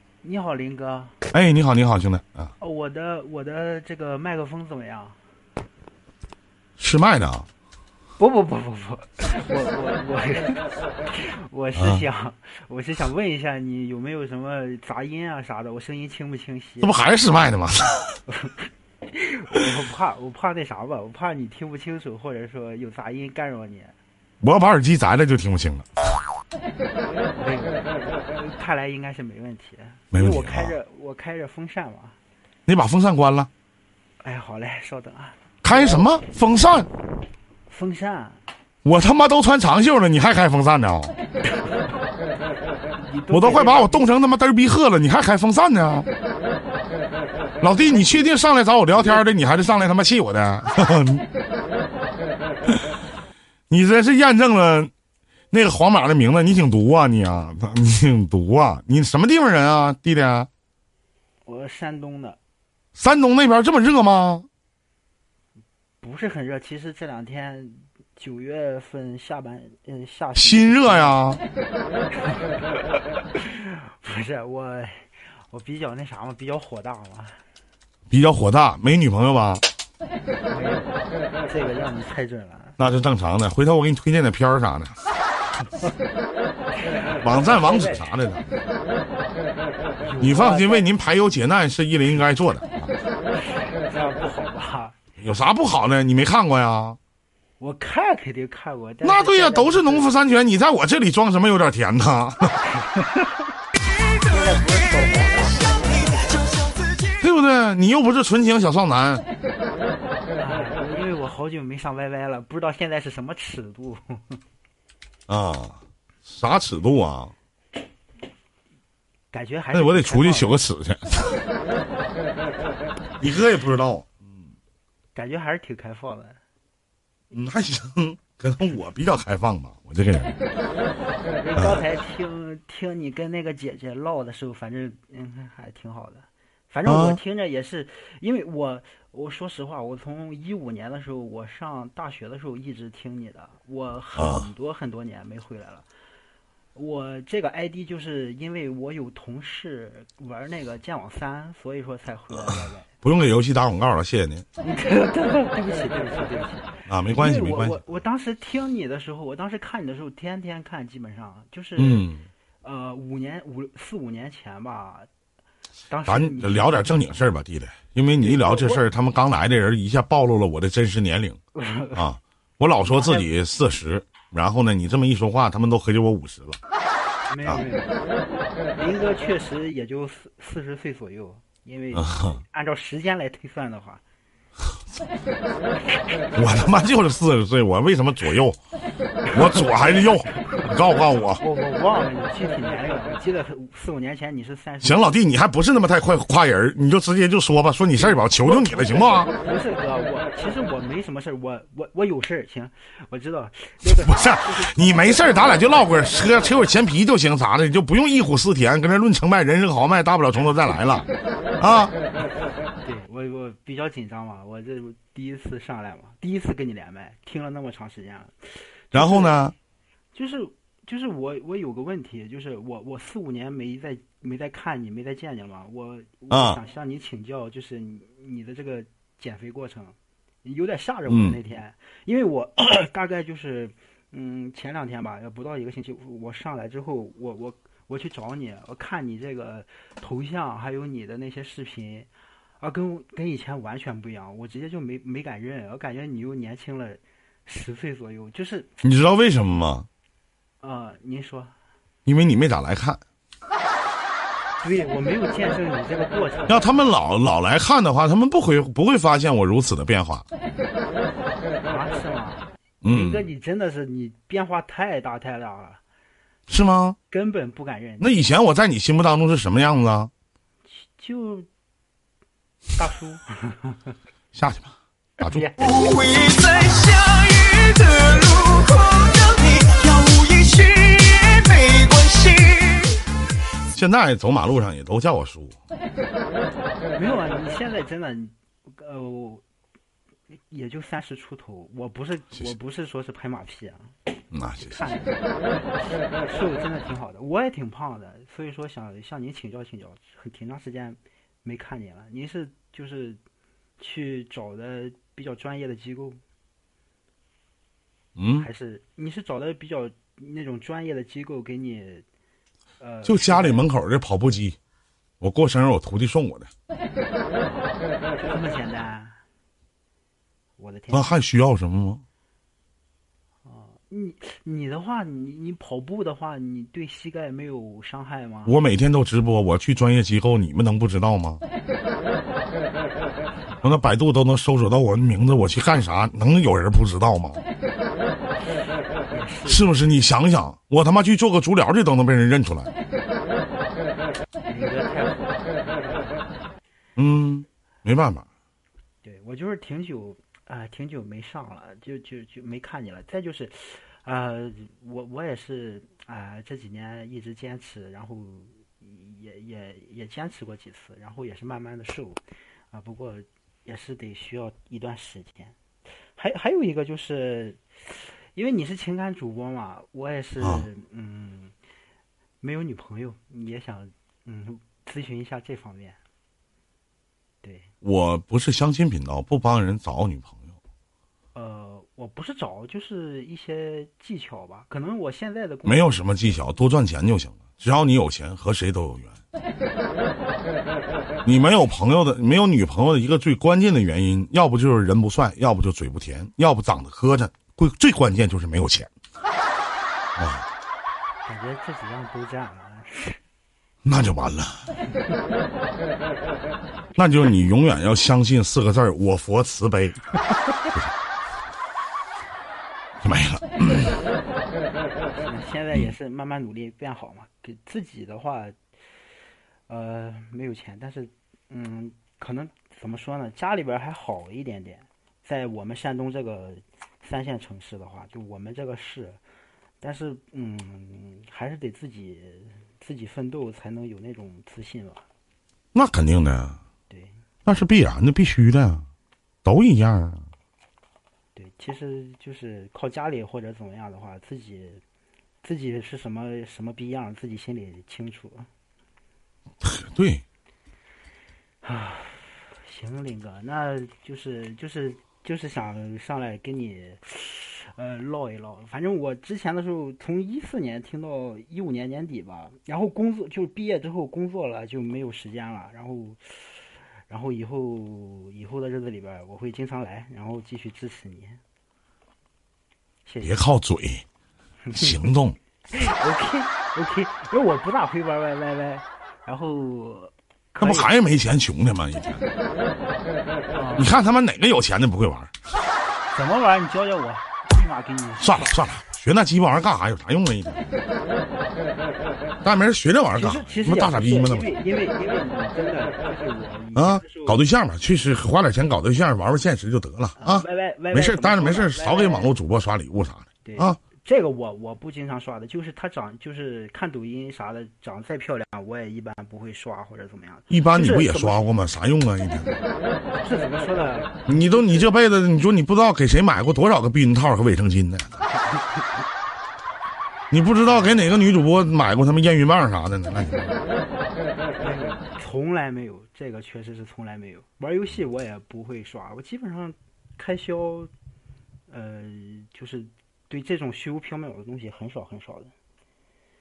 你好，林哥，哎，你好，你好，兄弟啊，哦我的我的这个麦克风怎么样？试麦的啊，不不不不 不，我 我我我是啊想、我是想问一下你有没有什么杂音啊啥的，我声音清不清晰这？不还是试麦的吗？ 我怕我怕那啥吧，我怕你听不清楚，或者说有杂音干扰你。我把耳机摘了就听不清了，看来应该是没问题，没因问为题啊我开。着我开着风扇嘛。你把风扇关了，哎，好嘞，稍等啊，开什么风扇？风扇，我他妈都穿长袖了，你还开风扇呢？你我都给快这把个我冻成他妈嘚儿逼鹤了，你还开风扇呢？老弟，你确定上来找我聊天的，你还是上来他妈气我的？ 你真是验证了那个皇马的名字，你挺毒啊你啊，你挺毒啊！你什么地方人啊，弟弟？我山东的山东那边这么热吗？不是很热，其实这两天九月份下半嗯下旬心热呀！ 不是我，我比较那啥嘛，比较火大嘛。比较火大，没女朋友吧？这个让你猜准了。那是正常的。回头我给你推荐点片儿啥的，网站网址啥的呢。你放心，为您排忧解难是伊林应该做的。这样不好吧？有啥不好呢？你没看过呀？我看肯定看过，但那对呀、现在都是农夫山泉，你在我这里装什么有点甜呢？ 对不对？你又不是纯情小少男，哎因为我好久没上 YY 了，不知道现在是什么尺度。啊，啥尺度啊？感觉还是那我得出去挺开取放的，个尺去。你哥也不知道，感觉还是挺开放的。嗯，还行，可能我比较开放吧，我这个人。因为 刚才听听你跟那个姐姐唠的时候，反正嗯还挺好的。反正我啊听着也是，因为我我说实话，我从一五年的时候，我上大学的时候一直听你的，我啊很多很多年没回来了。我这个 ID 就是因为我有同事玩那个剑网三，所以说才回来 的。不用给游戏打广告了，谢谢您对不起，对不起，对不起。啊，没关系，因为没我关系我。我当时听你的时候，我当时看你的时候，天天看，基本上就是嗯，呃，五年五四五年前吧，当时咱你聊点正经事儿吧，弟弟，因为你一聊这事儿，他们刚来的人一下暴露了我的真实年 龄啊！我老说自己四十，然后呢，你这么一说话，他们都合计我五十了。没啊有没有，林哥确实也就四四十岁左右，因为按照时间来推算的话，我他妈就是四十岁，我为什么左右？我左还是右？你告诉告诉我。我我忘了你具体年龄了，我记得很四五年前你是三十，行，老弟，你还不是那么太快夸人儿，你就直接就说吧，说你事儿吧，我求求你了，行不啊？不是哥，我其实我没什么事儿，我我我有事儿，行，我知道那个 不是，你没事儿，咱俩就唠会儿车，扯会儿前皮就行，啥的，你就不用忆苦思甜，跟那论成败、人生豪迈，大不了从头再来了，啊，对我我比较紧张嘛，我这第一次上来嘛，第一次跟你连麦，听了那么长时间了。然后呢，就是就是我我有个问题，就是我我四五年没在没在看你，没在见你了嘛，我我啊想向你请教，就是你你的这个减肥过程，你有点吓着我嗯那天，因为我 大概就是嗯前两天吧，也不到一个星期，我上来之后，我我我去找你，我看你这个头像，还有你的那些视频。啊，跟我跟以前完全不一样，我直接就没没敢认，我感觉你又年轻了十岁左右，就是你知道为什么吗？呃，您说，因为你没咋来看，对我没有见证你这个过程，要他们老老来看的话，他们不会不会发现我如此的变化。啊，是吗？嗯林哥，，你真的是你变化太大太大了，是吗？根本不敢认，那以前我在你心目当中是什么样子啊？就大叔，下去吧，打住。别不会在相遇的路口等你，要无音讯也没关系。现在走马路上也都叫我叔，没有啊，你现在真的，你呃，我也就三十出头，我不是我不是说是拍马屁啊，那谢谢。瘦的真的挺好的，我也挺胖的，所以说想向您请教请教，很挺长时间没看您了。您是就是去找的比较专业的机构，嗯，还是你是找的比较那种专业的机构给你？呃，就家里门口这跑步机，我过生日我徒弟送我的，这么简单？我的天那！还需要什么吗？你你的话，你你跑步的话，你对膝盖没有伤害吗？我每天都直播，我去专业机构，你们能不知道吗？我那百度都能搜索到我的名字，我去干啥？能有人不知道吗？是不是？你想想，我他妈去做个足疗去都能被人认出来。你这太火了嗯，没办法，对我就是挺久啊、挺久没上了，就就就没看你了。再就是，呃，我我也是啊、这几年一直坚持，然后也也也坚持过几次，然后也是慢慢的瘦，啊、不过也是得需要一段时间。还还有一个就是，因为你是情感主播嘛，我也是、啊嗯，没有女朋友，也想嗯咨询一下这方面。对，我不是相亲频道，不帮人找女朋友。呃，我不是找，就是一些技巧吧。可能我现在的工没有什么技巧，多赚钱就行了。只要你有钱，和谁都有 缘。你没有朋友的，没有女朋友的一个最关键的原因，要不就是人不帅，要不就嘴不甜，要不长得磕碜，最最关键就是没有钱。感觉这几样都占了。那就完 了，那就你永远要相信四个字儿：我佛慈悲。没了，嗯现在也是慢慢努力变好嘛。给自己的话，呃，没有钱，但是嗯，可能怎么说呢，家里边儿还好一点点。在我们山东这个三线城市的话，就我们这个市，但是嗯，还是得自己自己奋斗才能有那种自信吧。那肯定的，对。那是必然的，必须的，都一样啊。对，其实就是靠家里或者怎么样的话，自己自己是什么什么逼样，自己心里清楚。对，行，林哥，那就是就是就是想上来跟你呃唠一唠。反正我之前的时候，从一四年听到一五年年底吧，然后工作就毕业之后工作了就没有时间了，然后。然后以后以后的日子里边儿，我会经常来，然后继续支持你。谢谢别。靠 嘴，行动。 OK OK，因为我不大会玩 YYY，然后那可不以还是没钱穷的吗？一天，啊你看他们哪个有钱的不会玩？怎么玩？你教教我，立马给你。算 了算了，学那鸡巴玩意儿干啥？有啥用啊？一天，大没人学这玩意其儿干啥他实？其实妈也大傻逼吗？那因不为因为因为你真的就是我啊，搞对象吧，去是花点钱搞对象，玩玩现实就得了啊。歪歪歪，没事，当然没事，少给网络络主播刷礼物啥的对啊。这个我我不经常刷的，就是他长就是看抖音啥的，长得再漂亮我也一般不会刷或者怎么样。一般你就是不也怎么刷过吗？啥用啊？一天，这怎么说呢？你都你这辈子，你说你不知道给谁买过多少个避孕套和卫生巾呢？你不知道给哪个女主播买过他妈验孕棒啥的呢？那你。没有， 从来没有，这个确实是从来没有。玩游戏我也不会刷，我基本上开销，呃，就是对这种虚无缥缈的东西很少很少的。